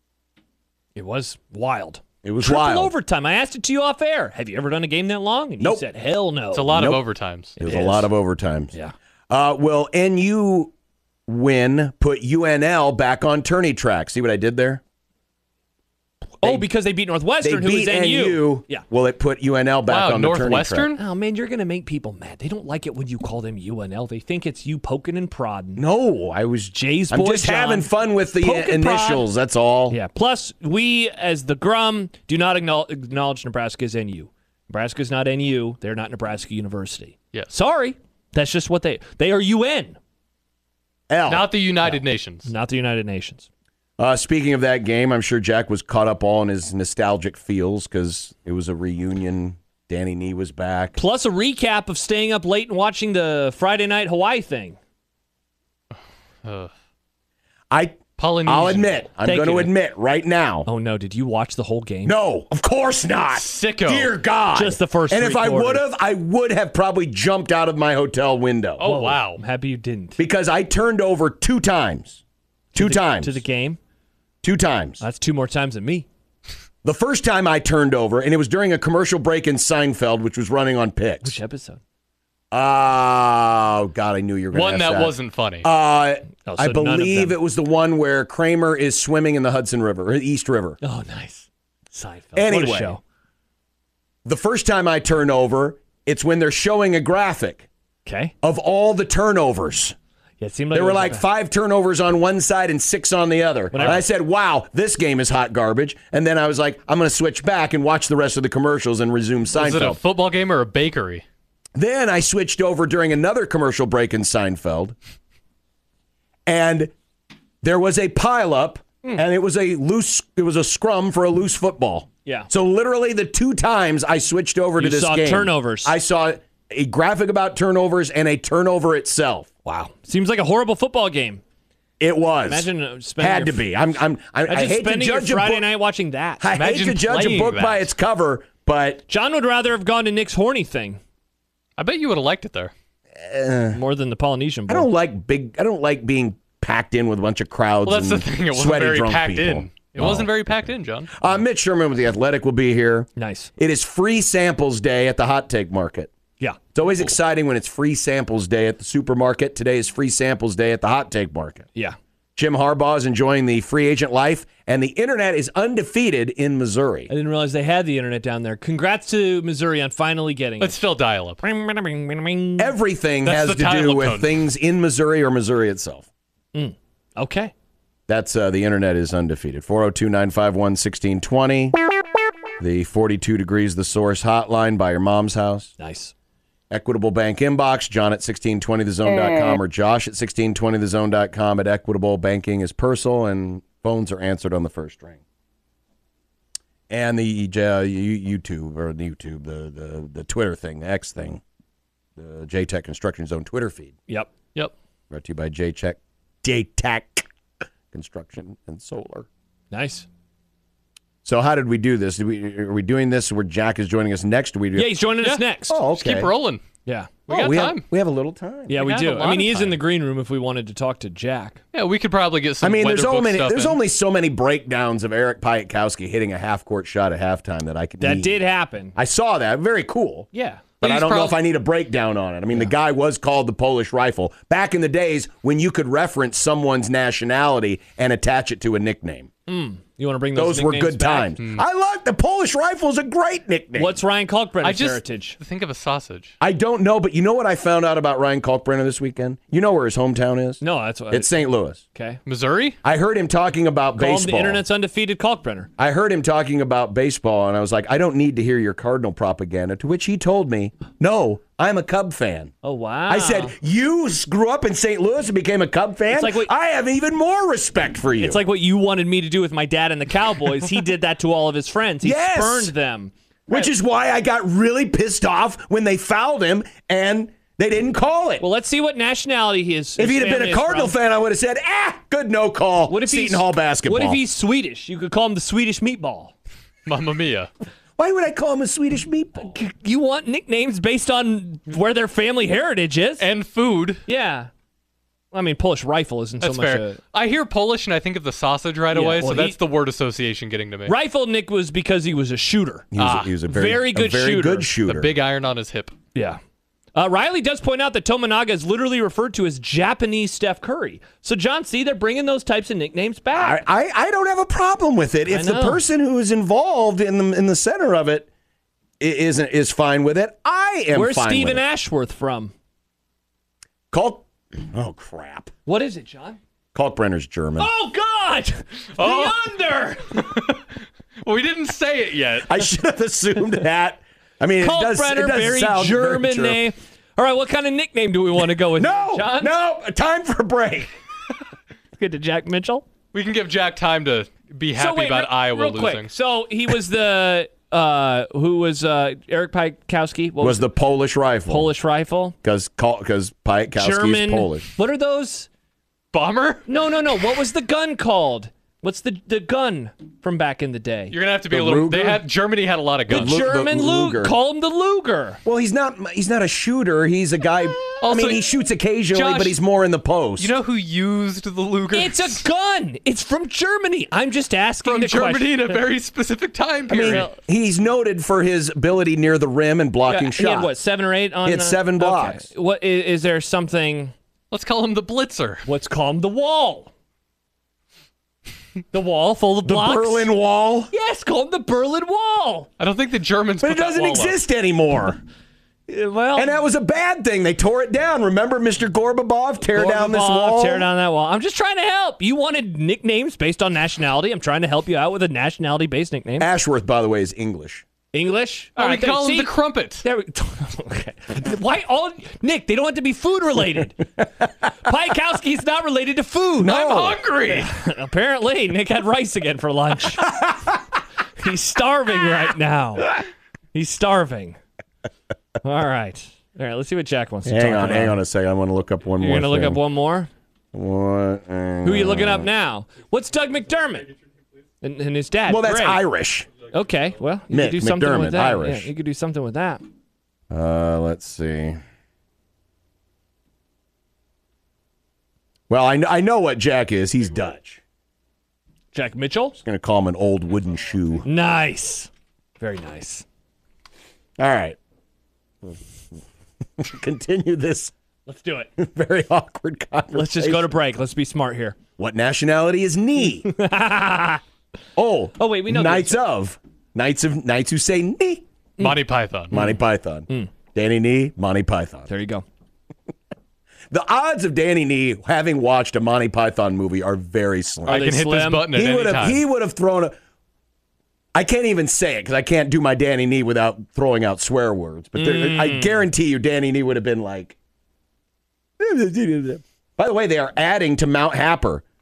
It was wild. It was Triple wild. overtime. I asked it to you off air. Have you ever done a game that long? And Nope. you said, "Hell no." It's a lot Nope. of overtimes. It was It a is. lot of overtimes. Yeah. Uh, will NU win put UNL back on tourney track? See what I did there? Oh, because they beat Northwestern, they who beat was NU. NU. Yeah. Will it put UNL back Wow, on the tourney track? Northwestern? Oh man, you're gonna make people mad. They don't like it when you call them UNL. They think it's you poking and prodding. No, I was Jay's I'm boy just John. having fun with the uh, Poke and prod. initials. That's all. Yeah. Plus, we as the Grum do not acknowl- acknowledge Nebraska's NU. Nebraska's not NU. They're not Nebraska University. Yes. Sorry, that's just what they they are. UN. L. Not the United Nations. Not the United Nations. Uh, speaking of that game, I'm sure Jack was caught up all in his nostalgic feels because it was a reunion. Danny Nee was back. Plus a recap of staying up late and watching the Friday night Hawaii thing. Uh, I, Polynesian. I'll admit, I'm Thank going to you. admit right now. Oh no, did you watch the whole game? No, of course not. Sicko. Dear God. Just the first And if three I quarters. would have, I would have probably jumped out of my hotel window Oh wow. I'm happy you didn't. because I turned over two times. Two times. To the game. two times. That's two more times than me. the first time I turned over, and it was during a commercial break in Seinfeld, which was running on Pix. Which episode? Oh God, I knew you were going to One that, wasn't funny. Uh, Oh, so I none of believe them. it was the one where Kramer is swimming in the Hudson River, or East River. Oh, nice. Seinfeld. What Anyway. a show. The first time I turn over, it's when they're showing a graphic Okay. of all the turnovers. Yeah, it seemed like There it were was like a- five turnovers on one side and six on the other. And I said, wow, this game is hot garbage. And then I was like, I'm going to switch back and watch the rest of the commercials and resume Is it a Seinfeld. football game or a bakery? Then I switched over during another commercial break in Seinfeld, and there was a pileup, Hmm. and it was a loose, it was a scrum for a loose football. Yeah. So literally, the two times I switched over to You this saw game, turnovers. I saw a graphic about turnovers and a turnover itself. Wow. Seems like a horrible football game. It was Imagine uh, spending had your- to be. I'm, I'm, I'm I Imagine hate to spending judge your a Friday book. night watching that. I hate Imagine to judge a playing book by that. its cover, but John would rather have gone to Nick's horny thing I bet you would have liked it there. more than the Polynesian I bowl. don't like big. I don't like being packed in with a bunch of crowds. Well, that's the and thing. It wasn't Mm. sweaty, very drunk packed people. Oh. in. It wasn't very packed in, John. Uh, Mitch Sherman with the Athletic will be here. Nice. It is free samples day at the Hot Take Market. Yeah. It's always exciting when it's free samples day at the supermarket. Today is free samples day at the Hot Take Market. Yeah. Jim Harbaugh is enjoying the free agent life, and the internet is undefeated in Missouri. I didn't realize they had the internet down there. Congrats to Missouri on finally getting It's it. still dial up. Everything That's has the to do dial-up with code. things in Missouri or Missouri itself. Okay. That's uh, the internet is undefeated. 402 951 1620. The 42 degrees the source hotline by your mom's house. Nice. Equitable Bank inbox, John at 1620thezone.com or Josh at 1620thezone.com at Equitable Banking is personal and phones are answered on the first ring. And the uh, you- YouTube or the YouTube, the, the, the Twitter thing, the X thing, the JTech Construction Zone Twitter feed Yep. Yep. brought to you by JTech, JTech Construction and Solar. Nice. So how did we do this? Did we, are we doing this where Jack is joining us next? We do. Yeah, he's joining us Yeah. next. oh, Just okay. keep rolling. Yeah. We Oh, got we time. Have, we have a little time. Yeah, We we got a do. lot I mean, of he is in time. the green room if we wanted to talk to Jack. yeah, we could probably get I some. mean, there's weather book only stuff there's in. only so many breakdowns of Eric Pietkowski hitting a half court shot at halftime that I could. That need. did happen. I saw that. Very cool. Yeah. But I He's don't know if prob- I need a breakdown on it. I mean, the guy was called the Polish rifle back in the days when you could reference someone's nationality and attach it to a nickname. You want to bring those Those were nicknames good back? times. Hmm. I like the Polish rifle is a great nickname. What's Ryan I Kalkbrenner's just heritage? think of a sausage. I don't know, but you know what I found out about Ryan Kalkbrenner this weekend? You know where his hometown is? No, that's what. It's St. Louis. okay. Missouri? I heard him talking about Call him the baseball. internet's undefeated Kalkbrenner. I heard him talking about baseball, and I was like, I don't need to hear your Cardinal propaganda. To which he told me, No, I'm a Cub fan. Oh wow. I said, You s- grew up in St. Louis and became a Cub fan? It's like what- I have even more respect for you. It's like what you wanted me to do with my dad and the Cowboys. he did that to all of his friends. He Yes! spurned them. which is why I got really pissed off when they fouled him and they didn't call it. Well, let's see what nationality he is. if his he'd have been family a is Cardinal from. fan, I would have said, Ah, good no call. what if Seton he's Hall basketball? What if he's Swedish? You could call him the Swedish meatball. Mamma mia. Why would I call him a Swedish meatball? You want nicknames based on where their family heritage is? And food. yeah. I mean, Polish rifle isn't That's so much fair. uh, a I hear Polish and I think of the sausage right away, well, so that's he- the word association getting to me. rifle. Nick was because he was a shooter. Ah, He was, he was a very, very a good very shooter. good The shooter. big iron on his hip. Yeah. Uh, Riley does point out that Tominaga is literally referred to as Japanese Steph Curry. So John C, they're bringing those types of nicknames I, back. I, I don't have a problem with it if the know. person who is involved in the in the center of it i- isn't is fine with it. I am. Where's fine Stephen With it. Ashworth from? Kalk. Oh crap. What is it, John? Kalkbrenner's German. Oh God! Oh. The under. Well, we didn't say it yet. I should have assumed that. I mean, it does. It Oh. Kalkbrenner, does very sound German very German. name. All right, what kind of nickname do we want to go with? No, John? no, time for break. Good to Jack Mitchell. We can give Jack time to be happy wait, about re- Iowa real losing. Quick. So he was the uh, who was uh, Eric Pikowski? What Was the Polish rifle Polish rifle? Because because Pietkowski's German. Polish. What are those? Bomber? No, no, no. What was the gun called? What's the the gun from back in the day? You're gonna have to be The a little. They Ruger? had Germany had a lot of guns. Lu- the German Luger. Luger. Call him the Luger. Well, he's not he's not a shooter. He's a guy. Also- I mean, he shoots occasionally, Josh, but he's more in the post. you know who used the Luger? It's a gun. It's from Germany. I'm just asking from the Germany question. in a very specific time I mean, period. he's noted for his ability near the rim and blocking He had shots. what seven or eight on? uh, He had seven blocks. Okay. What is, is there something? Let's call him the Blitzer. What's called the wall? The wall full of the blocks. Berlin Wall, Yes, call him the Berlin Wall. I don't think the Germans. but it put that doesn't wall up. exist anymore. Uh, Well, And that was a bad thing. They tore it down. Remember, Mr. Gorbachev, tear down this Gorbachev, wall. Tear down that wall. I'm just trying to help. You wanted nicknames based on nationality. I'm trying to help you out with a nationality-based nickname. Ashworth, by the way, is English. English. All right, there- Oh, call him see? the Crumpet. There we okay. Why all Nick? They don't have to be food related. Pikowski's not related to food. I'm hungry. Apparently, Nick had rice again for lunch. He's starving right now. He's starving. All right. All right. Let's see what Jack wants to Hang talk on, about. hang on a second. I want to look up one You're more. gonna look thing. up one more. What, uh, Who are you looking up now? What's Doug McDermott? And, and his dad. Well, that's Greg. Irish. Okay. Well, you Mick could do something McDermott, with that. Irish. Yeah, you could do something with that. Uh, let's see. Well, I, kn- I know what Jack is. He's Dutch. Jack Mitchell. gonna call him an old wooden shoe. Nice. Very nice. All right. Continue this Let's do it. very awkward conversation. Let's just go to break. Let's be smart here. What nationality is knee? oh, Oh, wait, we know the Knights of Knights of Knights who say knee. Monty Python. Monty Python. Hmm. Danny Knee, Monty Python. There you go. The odds of Danny Knee having watched a Monty Python movie are very slim. I they can hit this slim? button at he any would have time. he would have thrown a I can't even say it because I can't do my Danny Knee without throwing out swear words. But there, Mm. I guarantee you, Danny Knee would have been like. By the way, they are adding to Mount Happer.